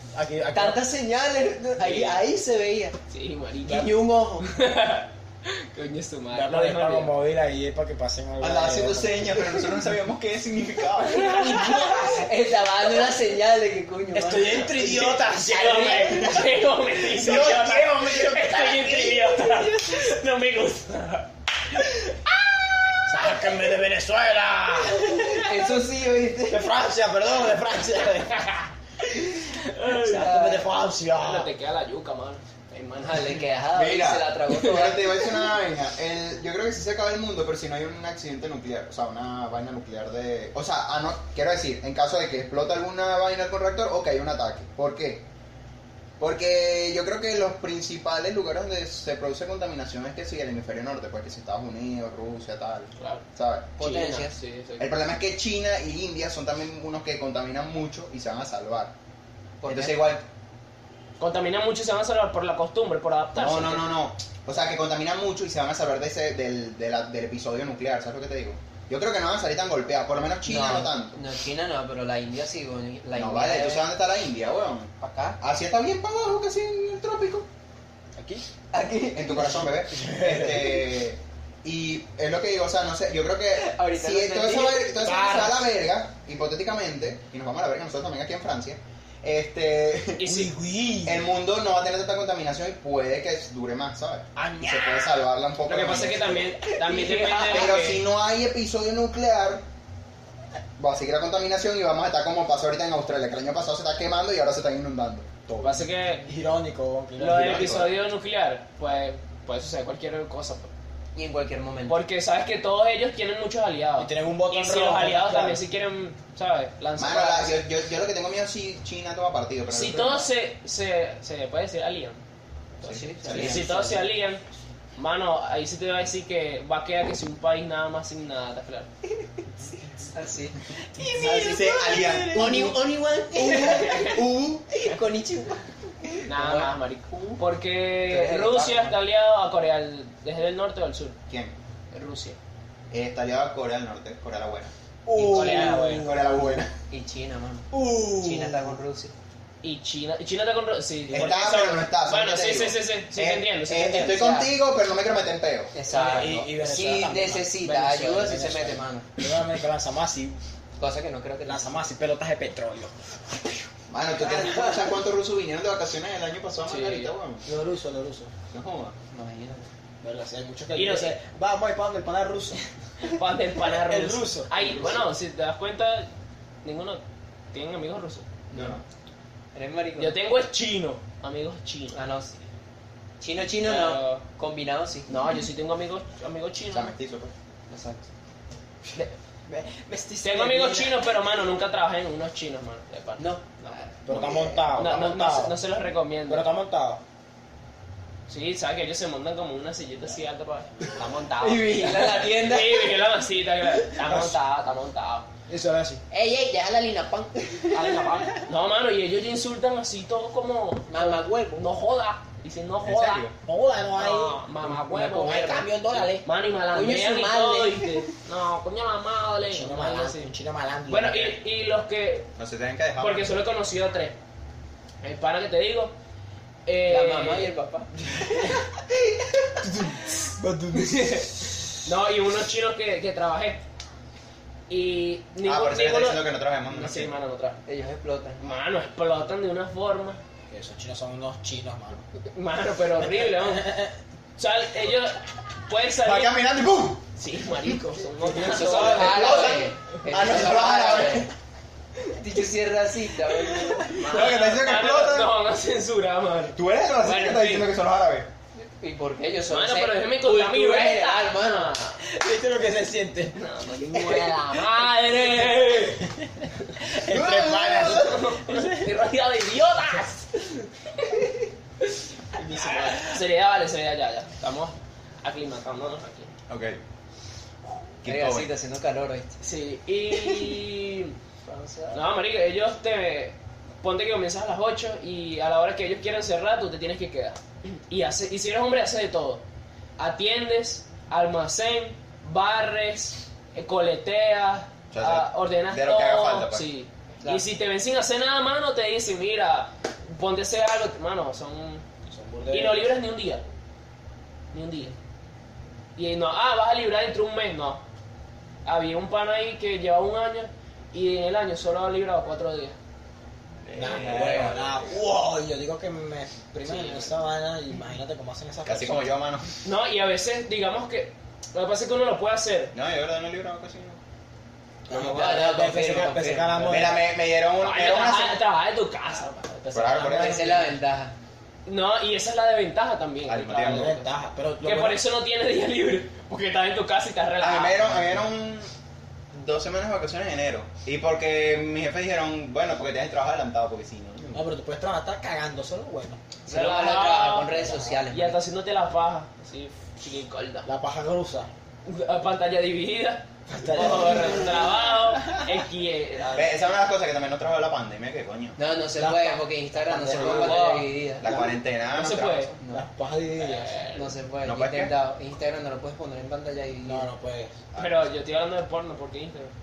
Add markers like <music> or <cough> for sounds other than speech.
Aquí, aquí. Tantas señales, ahí, ahí se veía. Sí, marica. Y un <laughs> ojo. Coño, su Le va madre. a No, poner déjalo pago bien. móvil ahí para que pasen algo. Andaba ahí, haciendo porque- señas, pero nosotros no sabíamos qué significaba. Estaba dando una señal de que coño. Estoy mano. entre idiotas. Llegó, llegó, me dice Dios, idiota. Dios, me quiero Estoy entre idiota. No me gusta. Sáquenme de Venezuela. Eso sí, oíste. De Francia, perdón, <laughs> de Francia. Sáquenme de Francia. No te queda la yuca, mano. Hermano, Dale, que ajá, Ah, se Mira, la tragó pero toda. te voy a decir una vaina. El- yo creo que sí se acaba el mundo, pero si no hay un accidente nuclear, o sea, una vaina nuclear de. O sea, ah, no, quiero decir, en caso de que explota alguna vaina al reactor o que hay un ataque. ¿Por qué? Porque yo creo que los principales lugares donde se produce contaminación es que sí, el hemisferio norte, pues que si Estados Unidos, Rusia, tal, Claro. ¿sabes? Potencias. Sí, sí. El problema es que China y India son también unos que contaminan mucho y se van a salvar. ¿Por Entonces qué? igual, Contaminan mucho y se van a salvar por la costumbre, por adaptarse. no, no, no, no. O sea, que contaminan mucho y se van a salvar de ese, del, de la- del episodio nuclear, ¿sabes lo que te digo? Yo creo que no van a salir tan golpeados, por lo menos China no, tanto. No, China no, pero la India sí, güey. La no, India vale, es- ¿tú sabes dónde está la India, weón? ¿Pa' acá. Así está bien para abajo, casi en el trópico. Aquí. Aquí. En tu corazón, bebé. Este, y es lo que digo, o sea, no sé, yo creo que Ahorita si no todo entendí. eso va todo eso va a Barras. la verga, hipotéticamente, y nos vamos a la verga nosotros también aquí en Francia, este, Y sí. uy. el mundo no va a tener tanta contaminación y puede que dure más, ¿sabes? Y se puede salvarla un poco. Lo que más. pasa es que también, también depende de Ah, Pero que- si no hay episodio nuclear, va a seguir la contaminación y vamos a estar como pasó ahorita en Australia, que el año pasado se está quemando y ahora se está inundando. Lo que pasa es que Irónico. lo del Irónico. episodio nuclear, pues puede suceder cualquier cosa. pues. Y en cualquier momento. Porque sabes que todos ellos tienen muchos aliados. Y tienen un botón Y si rojo, los aliados claro. también si quieren, ¿sabes? Lanzar. Mano, la- yo, yo, yo lo que tengo miedo es si China toma partido. Pero si no creo. todos se, se, se puede decir alían. Sí, sí, Sí, salían. si todos se alían, mano, ahí sí te va a decir que va a quedar que si un país nada más sin nada, ¿estás claro? <laughs> Así. Así se alian. <laughs> Oni, oni one. Uh, Con Ichiwa. Nada Ojalá. más, marico. Tú eres Porque el Rusia Papa, está ¿no? aliado a Corea, del- desde el norte o el sur. ¿Quién? Rusia. Eh, está aliado a Corea del Norte, Corea la buena. Uh, Corea, güey. Corea la buena. Y China, mano. uh. China está con Rusia. Y China, y China está con Rusia. Sí, Está, porque pero son- no está, ¿sabes Bueno, qué te sí, digo? sí, sí, sí, sí, Eh, te entiendo, sí, te eh, entiendo. Estoy contigo, pero no me quiero meter en peo. Exacto. Y- y Venezuela si también, ¿no? necesita ayuda, si se Venezuela. mete mano. Venezuela América lanza más y Cosa que no creo que lanza más y pelotas de petróleo. Mano, ¿tú tienes que pensar Ah, cuántos rusos vinieron de vacaciones el año pasado a Sí. Margarita, weón? Lo ruso, lo ruso. No jodas. Imagínate. Pero si hay muchos que Y no dicen, sé. vamos a ir para donde el pana ruso. Fan del pana ruso. El ruso. Ay, El ruso. bueno, si te das cuenta, ninguno tiene amigos rusos. Yo no. Eres marico. Yo tengo es chino, amigos chinos. Ah, no. sí. Chino, chino, Claro. no. Combinado, sí. No, yo sí tengo amigos, amigos O chinos. sea, mestizo, pues. Exacto. Tengo amigos chinos, pero mano, nunca trabajé en unos chinos, mano. de pana. No. Pero está montado, No, está no, no, montado. se, no se los recomiendo. Pero está montado. Sí, sabes que ellos se montan como una sillita así alta para. Está montado. Y <laughs> vigila la tienda. Sí, vigila la masita, claro. Está montado, está montado. Eso es así. Ey, ey, deja la lina pan. Dale, papá. No, mano, y ellos te insultan así todo como. <laughs> Mamá huevo. No joda. Dicen no ¿En joda. serio? No joda, no hay. No, mamá huevo. No hay cambio en dólares. Mano, y Coño, malandrean su y madre. todo, ¿viste? No, coño la madre. Chino algo malandro. así. un Chino malandro. Bueno, y, y los que. No se tienen que dejar. Porque solo he conocido tres. El pana que te digo. eh, La mamá y el papá. No, y unos chinos que, que trabajé. Y ningún, Ah, por eso que está ninguno- diciendo que no trabajemos. ¿no? Sí, mano, no trabajo. Ellos explotan. <laughs> Mano, explotan de una forma. Esos chinos son unos chinos, <laughs> mano. Mano, pero horrible, ¿no? <laughs> O sea, ellos pueden Va salir. caminando y ¡pum! Sí, marico, <laughs> son unos Eso grandes. son árabes. Ah, no, Esos son árabes. <laughs> Dicho si es racista, güey. No, que está diciendo que Mano, explotan. No, no <laughs> censura, mano. Tú eres el racista Bueno, que está sí. diciendo que son los árabes. ¿Y por qué ellos son Mano, ese- pero déjeme contar mi cultura vida. general, mano. ¿Viste lo que se <laughs> siente? No, no, ninguna <laughs> de la madre. Entre panas. Estoy rodeado de idiotas. Seriedad, vale, seriedad, ya, ya. Estamos aclimatándonos aquí. Ok. Keep Oiga, sí, going. está haciendo calor hoy. Sí, y. Francia. No, marico, ellos te. Ponte que comienzas a las 8 y a la hora que ellos quieran cerrar, tú te tienes que quedar. <clears throat> Y, hace, y si eres hombre, haces de todo: atiendes, almacén, barres, eh, coleteas, O sea, ah, ordenas de lo todo. que haga falta, pues. Sí. Claro. Y si te ven sin hacer nada, mano, te dicen: mira, ponte a hacer algo. Mano, son. Son burda <laughs> de- Y no libras ni un día. Ni un día. Y no, ah, vas a librar dentro de un mes, no. Había un pan ahí que llevaba un año y en el año solo ha librado cuatro días. Nah, Eh, huevo, nah, wow, yo digo que me exprimen Sí. esa vaina, imagínate cómo hacen esas Casi como personas. yo, mano. No, y a veces, digamos que. Lo que pasa es que uno lo puede hacer. No, yo de verdad no he librado casi. no. Como Ya, ya, que- pensé confirmo, que- pensé que confirmo. hablamos de- Mira, me, me dieron un, me Ay, dieron una trabaja- se- trabaja de tu casa. pa, te Por algo, por sacan- Esa es la ventaja. No, y esa es la desventaja también. Al que mismo trabaja tiempo. de tu casa. ventaja, pero lo Que por eso no tienes día libre. Porque estás en tu casa y estás A mí relajado. me dieron, a mí me dieron dos semanas de vacaciones en enero. Y porque mis jefes dijeron, bueno, porque tienes trabajo adelantado, porque si no. No, pero tú puedes trabajar hasta cagando, eso es lo bueno. Se lo malo de trabajar con redes sociales. pues. Y hasta haciéndote la paja. Así, chiquín corta. La paja grusa. La Eh, pantalla dividida. Hasta Por allá. trabajo. eh, X. Ve, Esa es una de las cosas que también nos trajo la pandemia, que coño. No, no se La puede pa- porque Instagram no se la puede pa- pantalla dividida. La cuarentena. No Eh. nos se trajo puede. eso. Las pajas divididas. No se puede, ¿No yo he puedes qué? intentado. Instagram no lo puedes poner en pantalla dividida. No, no puedes. Pero yo estoy hablando de porno, ¿por qué Instagram?